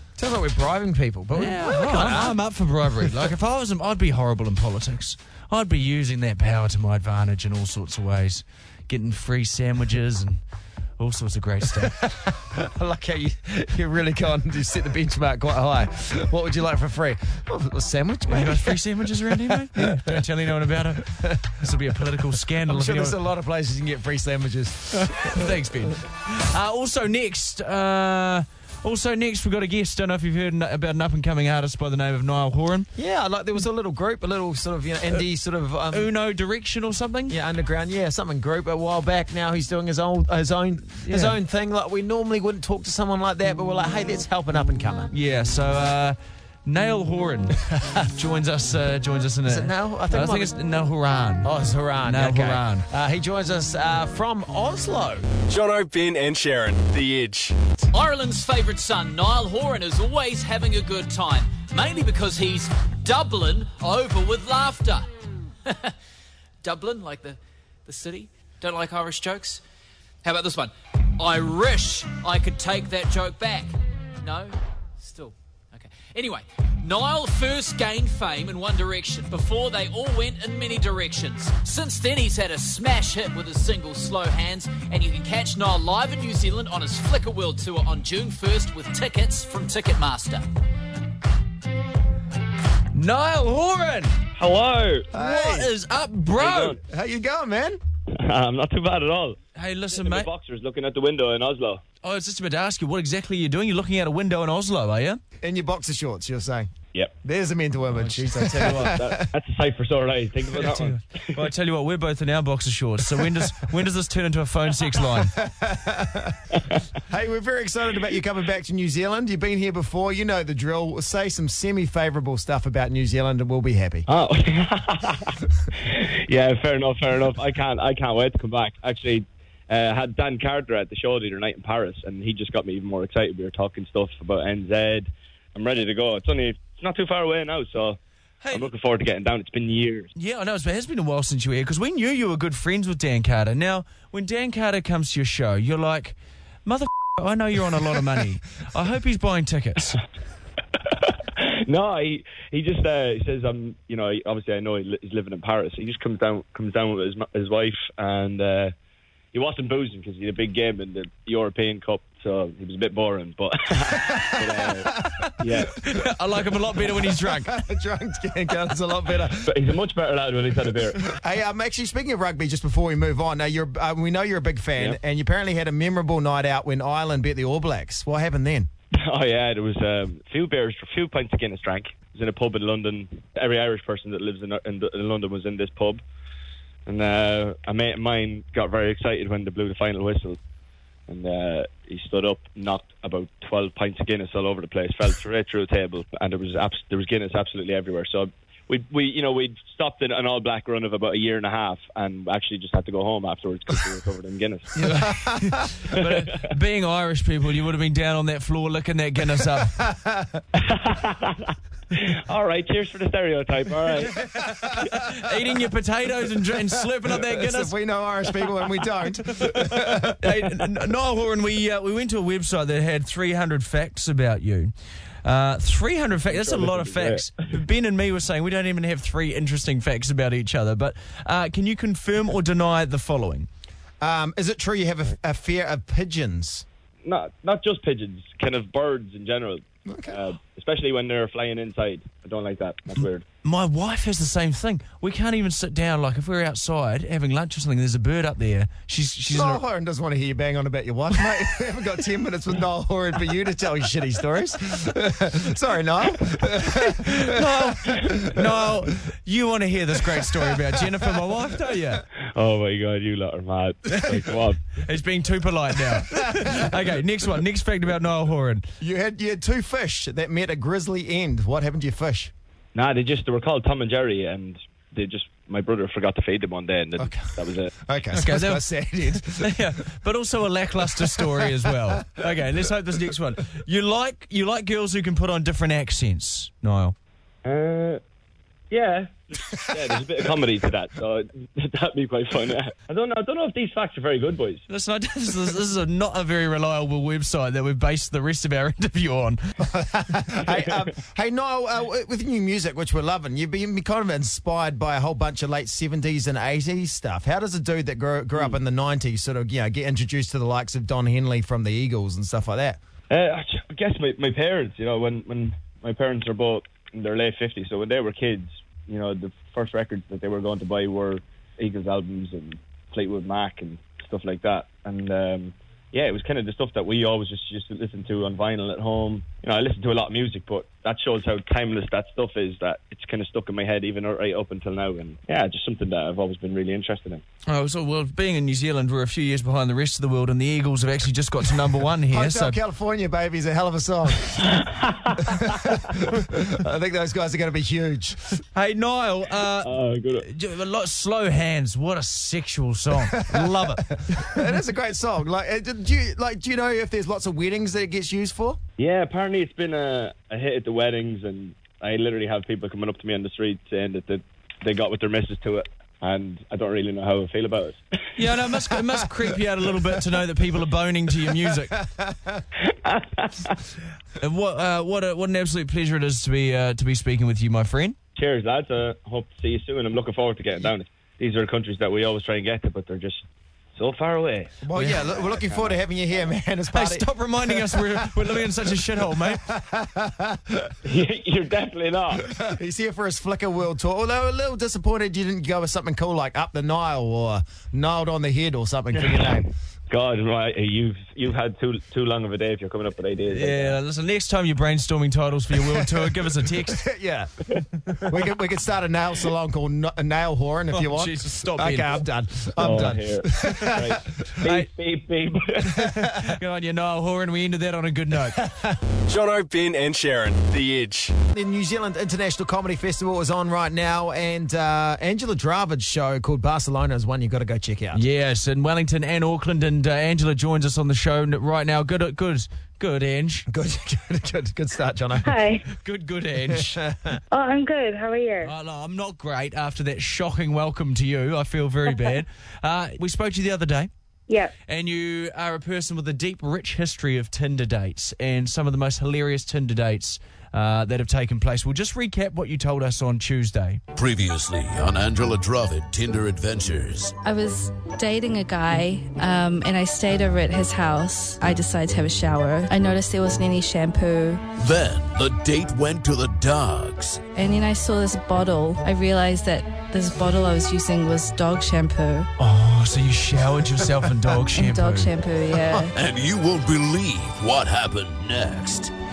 sounds like we're bribing people, but we, we I'm, I'm up for bribery. Like if I was, him, I'd be horrible in politics. I'd be using that power to my advantage in all sorts of ways, getting free sandwiches and all sorts of great stuff. I like how you you really gone you set the benchmark quite high. What would you like for free? Oh, a sandwich, you maybe. got free sandwiches around here, mate? Don't tell anyone about it. This will be a political scandal. I'm if sure anyone- there's a lot of places you can get free sandwiches. Thanks, Ben. Uh, also next, uh, also next, we've got a guest. Don't know if you've heard n- about an up and coming artist by the name of Niall Horan, Yeah, like there was a little group, a little sort of you know indie sort of um, Uno Direction or something. yeah underground, yeah something group a while back. Now he's doing his own his own his Yeah. own thing. Like we normally wouldn't talk to someone like that, but we're like, hey, let's help an up and comer. Yeah, so uh, Nail Horan joins us. Uh, joins us in a, Is it Nail? I I think think, it might be- it's Nail Horan. Oh, it's Haran. No, okay. Haran. Uh, he joins us uh, from Oslo. John O'Bin and Sharon. The Edge. Ireland's favourite son, Niall Horan, is always having a good time, mainly because he's Dublin over with laughter. Dublin, like the, the city? Don't like Irish jokes? How about this one? I wish I could take that joke back. No? Still. Okay. Anyway, Niall first gained fame in One Direction before they all went in many directions. Since then, he's had a smash hit with his single Slow Hands, and you can catch Niall live in New Zealand on his Flickr World Tour on June 1st with tickets from Ticketmaster. Niall Horan, Hello. what is up, bro? How you going, man? Um, not too bad at all. Hey, listen, The mate. boxer's looking at the window in Oslo. I was just about to ask you what exactly you're doing. You're looking out a window in Oslo, are you? In your boxer shorts, you're saying. Yep. There's a mental image. I tell you what. That, that's a sight for sore eyes. Think about that one. well, I tell you what. We're both in our boxer shorts. So when does when does this turn into a phone sex line? hey, we're very excited about you coming back to New Zealand. You've been here before. You know the drill. Say some semi-favourable stuff about New Zealand, and we'll be happy. Oh. yeah, fair enough, fair enough. I can't I can't wait to come back. Actually, uh, had Dan Carter at the show the other night in Paris, and he just got me even more excited. We were talking stuff about NZ. I'm ready to go. It's only it's not too far away now, so Hey, I'm looking forward to getting down. It's been years. Yeah, I know. It's- It has been a while since you were here because we knew you were good friends with Dan Carter. Now, when Dan Carter comes to your show, you're like, mother, I know you're on a lot of money. I hope he's buying tickets. No, he he just uh, he says um you know he- obviously I know he li- he's living in Paris. He just comes down comes down with his m- his wife and uh, he wasn't boozing because he had a big game in the European Cup, so he was a bit boring. But, but, uh, yeah, I like him a lot better when he's drunk. Drunk Dan Carter's a lot better. but he's a much better lad when he's had a beer. Hey, um, actually, speaking of rugby, just before we move on, now you're, uh, we know you're a big fan, Yeah. and you apparently had a memorable night out when Ireland beat the All Blacks. What happened then? Oh yeah, there was um, a few beers, a few pints of Guinness drank. It was in a pub in London. Every Irish person that lives in uh, in, in London was in this pub, and uh, a mate of mine got very excited when they blew the final whistle, and uh, he stood up, knocked about twelve pints of Guinness all over the place, fell straight through a table, and there was abs- there was Guinness absolutely everywhere. So. We, we, you know, we'd stopped in an all-black run of about a year and a half, and actually just had to go home afterwards because we were covered in Guinness. But uh, being Irish people, you would have been down on that floor licking that Guinness up. all right, cheers for the stereotype. All right. Eating your potatoes and, dr- and slurping up that If Guinness. we know Irish people and we don't. Hey, N- N- Niall Horan, we, uh, we went to a website that had 300 facts about you. Uh, 300 facts, that's a lot of facts. Ben and me were saying we don't even have three interesting facts about each other, but uh, can you confirm or deny the following? Um, is it true you have a, a fear of pigeons? not not just pigeons, kind of birds in general. Uh, especially when they're flying inside. I don't like that. That's weird. My wife has the same thing. We can't even sit down. Like, if we're outside having lunch or something, there's a bird up there. She's, she's in Noel a, Horan doesn't want to hear you bang on about your wife, mate. we haven't got 10 minutes with Noel Horan for you to tell your shitty stories. Sorry, Noel. Niall, Niall, you want to hear this great story about Jennifer, my wife, don't you? Oh my god, you lot are mad. Like, come on. It's being too polite now. okay, next one. Next fact about Niall Horan. You had, you had two fish that met a grisly end. What happened to your fish? Nah, they just they were called Tom and Jerry, and they just my brother forgot to feed them one day, and then that was it. Okay, so that's they were- quite sad, Ed. yeah, but also a lackluster story as well. Okay, let's hope this next one. You like you like girls who can put on different accents, Niall. Uh, Yeah. yeah, there's a bit of comedy to that, so that'd be quite fun. I don't know. I don't know if these facts are very good, boys. Listen, I- this is, this is a, not a very reliable website that we've based the rest of our interview on. hey, um, hey, Niall, uh, w- with new music, which we're loving, you've been kind of inspired by a whole bunch of late 70s and 80s stuff. How does a dude that grew, grew up in the 90s sort of, you know, get introduced to the likes of Don Henley from the Eagles and stuff like that? Uh, I ju- I guess my, my parents, you know, when, when my parents are both in their late 50s, so when they were kids, you know, the first records that they were going to buy were Eagles albums and Fleetwood Mac and stuff like that. And um, yeah, it was kind of the stuff that we always just used to listen to on vinyl at home. You know, I listened to a lot of music, but that shows how timeless that stuff is that it's kind of stuck in my head even right up until now. And yeah, just something that I've always been really interested in. Oh, so, well, being in New Zealand, we're a few years behind the rest of the world, and the Eagles have actually just got to number one here. Hotel so, California, baby, is a hell of a song. I think those guys are going to be huge. hey, Niall, uh, Oh, good. j- a lot slow hands. What a sexual song. Love it. it is a great song. Like, uh, do you like? Do you know if there's lots of weddings that it gets used for? Yeah, apparently it's been a, a hit at the weddings, and I literally have people coming up to me on the street saying that they, they got with their missus to it, and I don't really know how I feel about it. Yeah, no, it must, it must creep you out a little bit to know that people are boning to your music. And what uh, what a, what an absolute pleasure it is to be uh, to be speaking with you, my friend. Cheers, lads. I hope to see you soon. I'm looking forward to getting down it. These are countries that we always try and get to, but they're just so far away. Well, yeah, look, we're looking forward to having you here, man. It's Hey, part of- stop reminding us we're, we're living in such a shithole, mate. You're definitely not. He's here for his Flickr World Tour. Although a little disappointed you didn't go with something cool like Up the Nile or Niled on the Head or something for your name. God, right, you've you've had too too long of a day if you're coming up with ideas. like Yeah, listen, next time you're brainstorming titles for your world tour, give us a text. yeah. We could, we could start a nail salon called N- Nail Horn if Oh, you want. Jesus, stop Okay, it. I'm done. I'm Oh, done. here. Right. Hey. Beep, beep, beep. Good on you, Niall Horan. We ended that on a good note. Jono, Ben, and Sharon, The Edge. The New Zealand International Comedy Festival is on right now, and uh, Angela Dravid's show called Barcelona is one you've got to go check out. Yes, in Wellington and Auckland, and uh, Angela joins us on the show n- right now. Good, uh, good, good, Ange. Good, good, good, good start, Jono. Hi. Good, good, Ange. Oh, I'm good. How are you? Oh, no, I'm not great after that shocking welcome to you. I feel very bad. Uh, we spoke to you the other day, Yep. and you are a person with a deep, rich history of Tinder dates and some of the most hilarious Tinder dates uh, that have taken place. We'll just recap what you told us on Tuesday. Previously on Angela Dravid Tinder Adventures. I was dating a guy um, and I stayed over at his house. I decided to have a shower. I noticed there wasn't any shampoo. Then the date went to the dogs. And then I saw this bottle. I realized that this bottle I was using was dog shampoo. Oh, so you showered yourself in dog shampoo. Dog shampoo, yeah. And you won't believe what happened next.